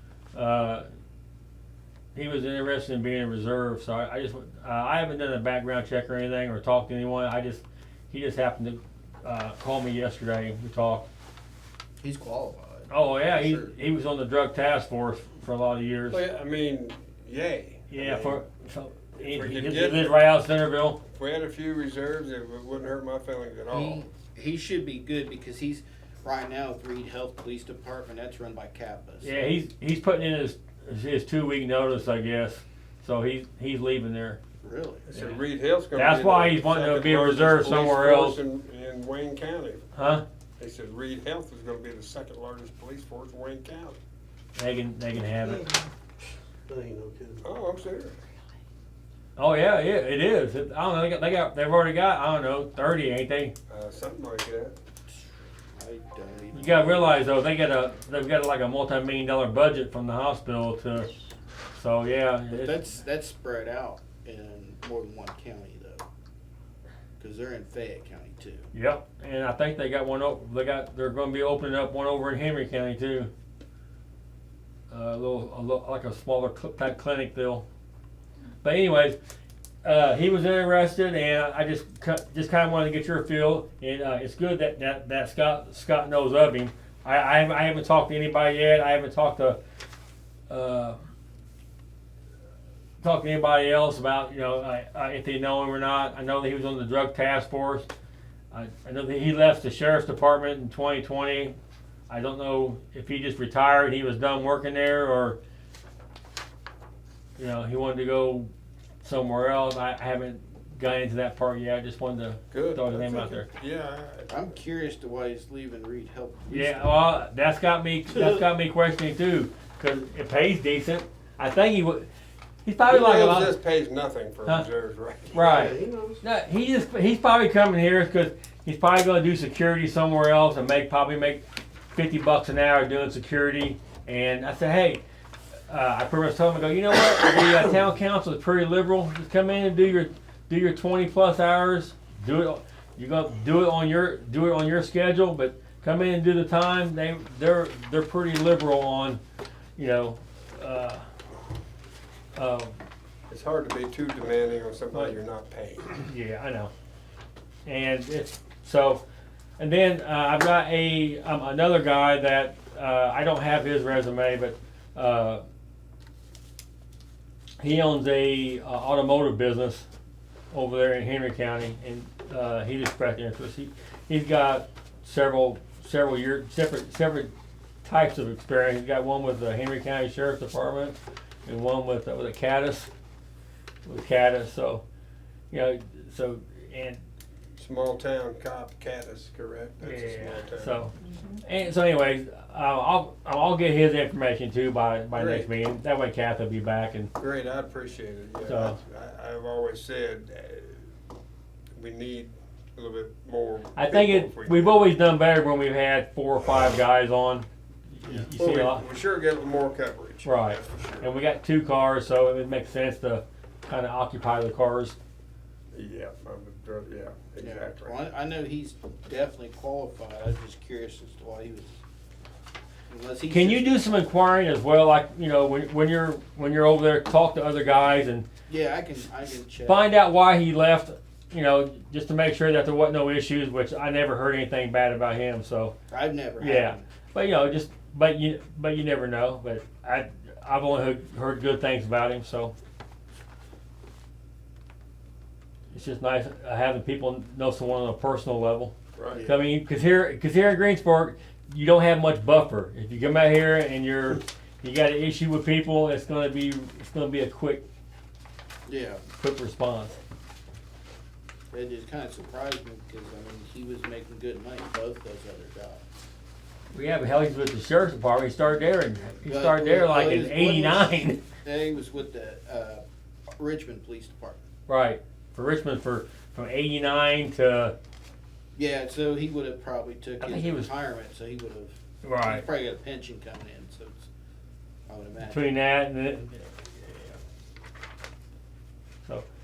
Uh, He was interested in being in reserve, so I, I just, went- uh, I haven't done a background check or anything, or talked to anyone, I just, he just happened to, uh, call me yesterday, we talked. He's qualified. Oh, yeah, he, Sure. he was on the drug task force for a lot of years. Well, Oh, yeah, I mean, yay. I Yeah, mean, for, so, he, we he could lived- get- he lived right out of Centerville. If we had a few reserves, it wou- wouldn't hurt my feelings Oh. at all. He, he should be good because he's right now with Reed Health Police Department. That's run by Kappas. Yeah, he's he's putting in his his two week notice, I guess. So he's he's leaving there. Really? So Yeah. Reed Hill's gonna That's be why the he's wanting to second be a largest reserve police somewhere else. force In, in Wayne County. Huh? They said Reed Health is gonna be the second largest police force in Wayne County. They can they can have it. That ain't no kidding. Oh, I'm serious. Oh yeah, yeah, it is. It- I don't know, they got they got they've already got, I don't know, thirty, ain't they? Uh, something like that. I don't even. You gotta realize though, they got a they've got like a multi million dollar budget from the hospital to so yeah, But it's- that's that's spread out in more than one county though, because they're in Fayette County too. Yep, and I think they got one op- they got, they're gonna be opening up one over in Henry County too. Uh, a little, a little, like a smaller cl- type clinic deal. But anyways, uh, he was interested and I just cut, just kinda wanted to get your feel and, uh, it's good that, that, that Scott, Scott knows of him. I, I haven't, I haven't talked to anybody yet, I haven't talked to, uh, talked to anybody else about, you know, I, I, if they know him or not. I know that he was on the drug task force. I, I know that he left the sheriff's department in 2020. I don't know if he just retired, he was done working there, or you know he wanted to go somewhere else. I, I haven't got into that part yet. I just wanted to Good. throw his I name think out there. it- Yeah. I- I'm curious to why he's leaving Reed Health. Police Yeah, well, that's got me. That's got me questioning too, because it pays decent. I think he would. He's probably Reed like a Hills lot. just pays nothing for Huh? reserves, right? right. Yeah, he knows. No, he just he's probably coming here because he's probably going to do security somewhere else and make probably make fifty bucks an hour doing security. And I said, hey, uh, I pretty much told him, I go, you know what? The uh, town council is pretty liberal. Just come in and do your do your twenty plus hours. Do it. You're gonna do it on your do it on your schedule, but come in and do the time. They they're they're pretty liberal on, you know. Uh, uh, It's hard to be too demanding on somebody you're not paying. yeah, I know. And it's so, and then uh, I've got a um, another guy that uh, I don't have his resume, but uh, he owns a uh, automotive business over there in Henry County, and uh, he just expressed interest. He he's got several several year separate separate types of experience. He's got one with the Henry County Sheriff's Department, and one with uh, with a Caddis, with Caddis. So you know, so and Small town cop, Caddis, correct? That's yeah, a small town. so and so. Anyways, uh, I'll I'll get his information too by by next Great. meeting. That way, Kath will be back and Great, I appreciate it, yeah. So- that's- I, I've always said, uh, we need a little bit more. I think people it. if we We've can. always done better when we've had four or five guys on. You, you Well, see we- a lot, We sure get more coverage. right? that's for sure. And we got two cars, so it would make sense to kind of occupy the cars. Yeah, I'm, a drug- yeah, Yeah. exactly. Well, I I know he's definitely qualified. I was just curious as to why he was. Unless he. Can you do some inquiring as well? Like you know, when when you're when you're over there, talk to other guys and Yeah, I can. I can check. find out why he left. You know, just to make sure that there wasn't no issues, which I never heard anything bad about him. So, I've never. had Yeah. one. but you know, just but you but you never know. But I I've only heard, heard good things about him. So it's just nice uh, having people know someone on a personal level. Right. I mean, because here because here in Greensburg, you don't have much buffer. If you come out here and you're you got an issue with people, it's gonna be it's gonna be a quick Yeah. quick response. It just kind of surprised me because I mean he was making good money both those other jobs. We have hell, he's with the sheriff's department. He started there, and he But started there what- like what in is- what is- '89. And he was with the uh, Richmond Police Department. Right for Richmond for from '89 to Yeah, so he would have probably took I his think he was- retirement, so he would have. He's probably got a pension coming in, so it's, I would imagine. between that and. It, so